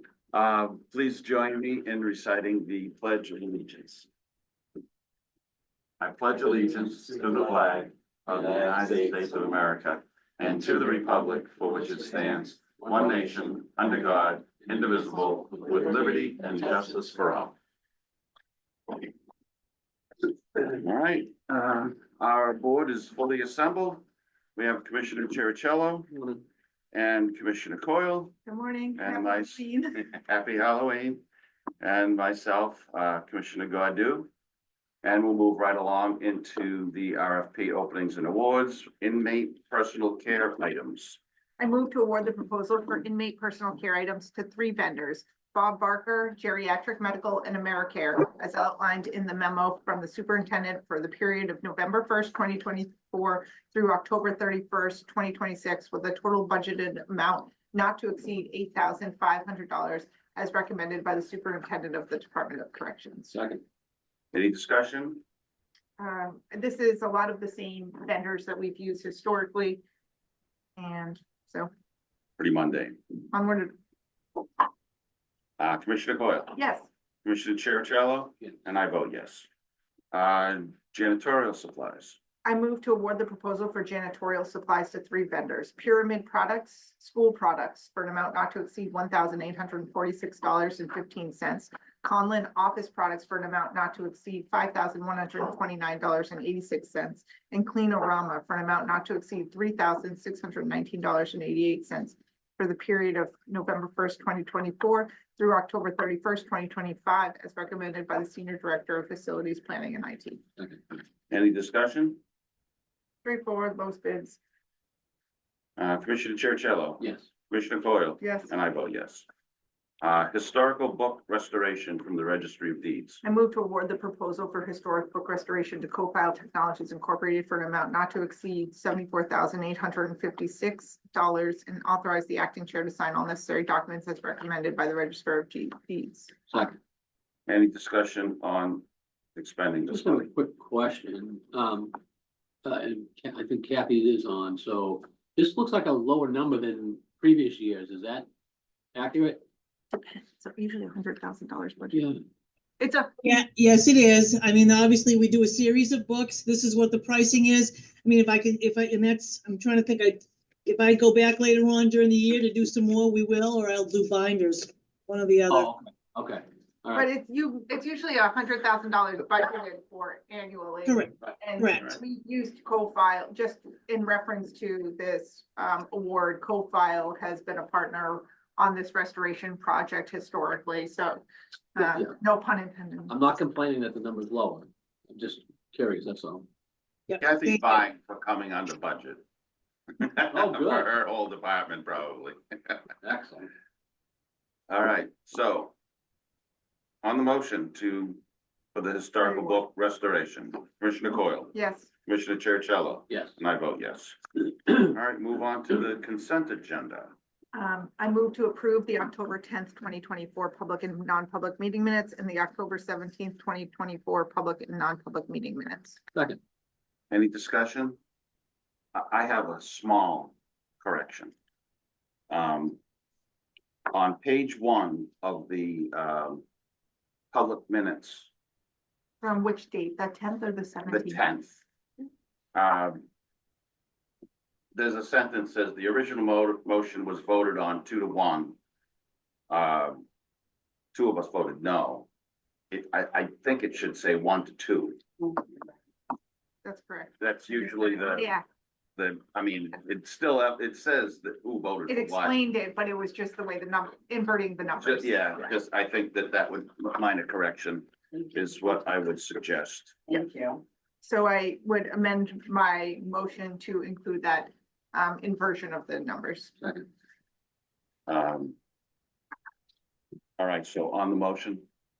Uh, please join me in reciting the Pledge of Allegiance. I pledge allegiance to the flag of the United States of America and to the republic for which it stands, one nation, under God, indivisible, with liberty and justice for all. All right, uh, our board is fully assembled. We have Commissioner Cherichello and Commissioner Coyle. Good morning. And Happy nice- Halloween. Happy Halloween. And myself, uh, Commissioner Godu. And we'll move right along into the RFP openings and awards, inmate personal care items. I move to award the proposal for inmate personal care items to three vendors, Bob Barker, Geriatric Medical, and AmeriCare, as outlined in the memo from the superintendent for the period of November first, twenty twenty-four through October thirty-first, twenty twenty-six, with a total budgeted amount not to exceed eight thousand five hundred dollars as recommended by the superintendent of the Department of Corrections. Second. Any discussion? Um, this is a lot of the same vendors that we've used historically. And so Pretty mundane. onward, Uh, Commissioner Coyle? yes, Commissioner Cherichello? Yes. And I vote yes. Uh, janitorial supplies. I move to award the proposal for janitorial supplies to three vendors, Pyramid Products, School Products, for an amount not to exceed one thousand eight hundred and forty-six dollars and fifteen cents. Conlin Office Products for an amount not to exceed five thousand one hundred and twenty-nine dollars and eighty-six cents. And Cleanorama for an amount not to exceed three thousand six hundred and nineteen dollars and eighty-eight cents for the period of November first, twenty twenty-four through October thirty-first, twenty twenty-five, as recommended by the Senior Director of Facilities Planning and IT. Any discussion? Straightforward, most bids, Uh, Commissioner Cherichello? Yes. Commissioner Coyle? yes. And I vote yes. Uh, historical book restoration from the Registry of Deeds. I move to award the proposal for historic book restoration to Copile Technologies Incorporated for an amount not to exceed seventy-four thousand eight hundred and fifty-six dollars and authorize the acting chair to sign all necessary documents as recommended by the Register of Ge- Deeds. Second. Any discussion on expending this Just have a money? quick question. Um, uh, and Ca- I think Kathy is on, so this looks like a lower number than previous years. Is that accurate? So usually a hundred thousand dollars budget. Yeah. It's a, Yeah, yes, it is. I mean, obviously, we do a series of books. This is what the pricing is. I mean, if I could, if I, and that's, I'm trying to think, I, if I go back later on during the year to do some more, we will, or I'll do binders, one or the other. Oh, okay. All but right. it's you, it's usually a hundred thousand dollars budgeted for annually. Correct, And correct. We used co-file, just in reference to this um award, co-file has been a partner on this restoration project historically, so uh, Yeah. no pun intended. I'm not complaining that the number's lower. I'm just curious, that's all. Kathy's fine for coming under budget. Oh, good. For her whole department, probably. Excellent. All right, so on the motion to, for the historical book restoration, Commissioner Coyle, Yes, Commissioner Chercello, Yes. and I vote yes. All right, move on to the consent agenda. um, I move to approve the October tenth, twenty twenty-four public and non-public meeting minutes and the October seventeenth, twenty twenty-four public and non-public meeting minutes. Second. Any discussion? I, I have a small correction. Um, on page one of the, um, public minutes, From which date, the tenth or the the seventeenth? tenth. Um, there's a sentence says the original mo- motion was voted on two to one. Um, two of us voted no. It, I, I think it should say one to two. Oh, That's correct. That's usually the. Yeah, The, I mean, it's still, up- it says that who voted it for what. explained it, but it was just the way the number, inverting the numbers. Just, yeah, Correct. just, I think that that would, minor correction is what I would suggest. Thank you. So I would amend my motion to include that um inversion of the numbers. Second. Um. All right, so on the motion,